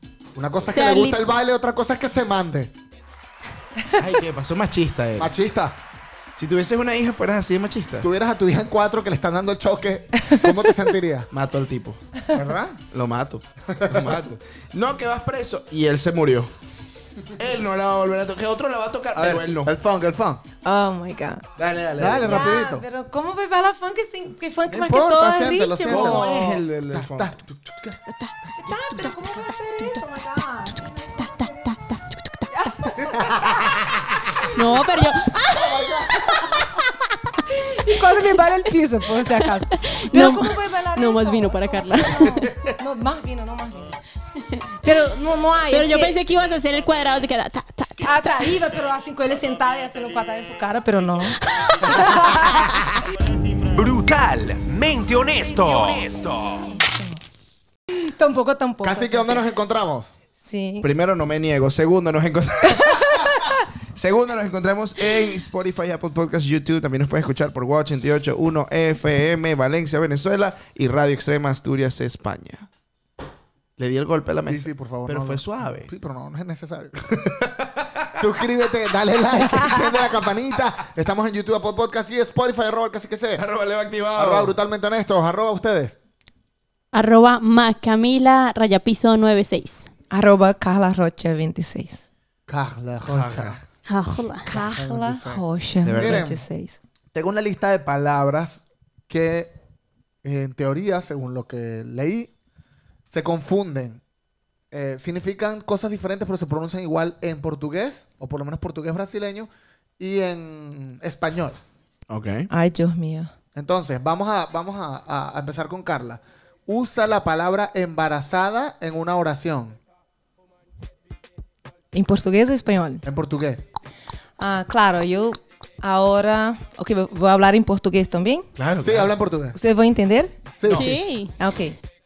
Una cosa es O que sea, le gusta lit- el baile, otra cosa es que se mande. Ay, qué pasó machista él. Machista, Si tuvieses una hija, fueras así de machista. tuvieras a tu hija en cuatro que le están dando el choque, ¿cómo te sentirías? Mato al tipo. ¿Verdad? Lo mato. Lo mato. No, que vas preso. Y él se murió. Él no la va a volver a tocar. Otro la va a tocar, pero él no. El funk, el funk. Oh my God. Dale, dale. Ya, Dale, rapidito. pero ¿cómo me va la funk sin que funk No más importa, que todo es Richie? siéntelo, siéntelo. bro? ¿Cómo es el, el, el fondo? Está, pero ¿cómo va a hacer eso, my God? No, pero yo. Y cuando me va el piso, por si acaso. Pero No, ¿cómo voy a bailar no eso? más vino para Es como Carla. que No, no, más vino, no más vino. Pero no, no hay. Pero es yo que- pensé que ibas a hacer el cuadrado de que da, ta, ta, ta. Hasta iba, pero así con él sentada y haciendo patada en su cara, pero no. Brutalmente honesto. tampoco, tampoco. Casi que ¿dónde nos encontramos? Sí. Primero, no me niego. Segundo, nos encontramos. Segundo, nos encontramos en Spotify, Apple Podcasts, YouTube. También nos puedes escuchar por Watch 881 FM, Valencia, Venezuela y Radio Extrema Asturias, España. Le di el golpe a la Sí, mesa. sí, por favor. Pero no, fue no. suave. Sí, pero no, no es necesario. Suscríbete, dale like, enciende la campanita. Estamos en YouTube, Apple Podcast y Spotify, arroba el casi que sé. Arroba Leo activado. Arroba brutalmente honestos, arroba ustedes. Arroba Macamila Rayapiso 96. Arroba Carla Rocha 26. Carla Rocha. Jajola. Carla Rocha verdad. 26. Tengo una lista de palabras que, en teoría, según lo que leí, se confunden. Eh, significan cosas diferentes, pero se pronuncian igual en portugués, o por lo menos portugués brasileño, y en español. Ok. Ay, Dios mío. Entonces, vamos a, vamos a- a- a empezar con Carla. Usa la palabra embarazada en una oración, ¿En portugués o español? en portugués. Ah, claro, yo ahora. Ok, vo- voy a hablar en portugués también. Claro. Sí, habla en portugués. ¿Ustedes van a entender? Sí, sí. Sí. Ah, ok.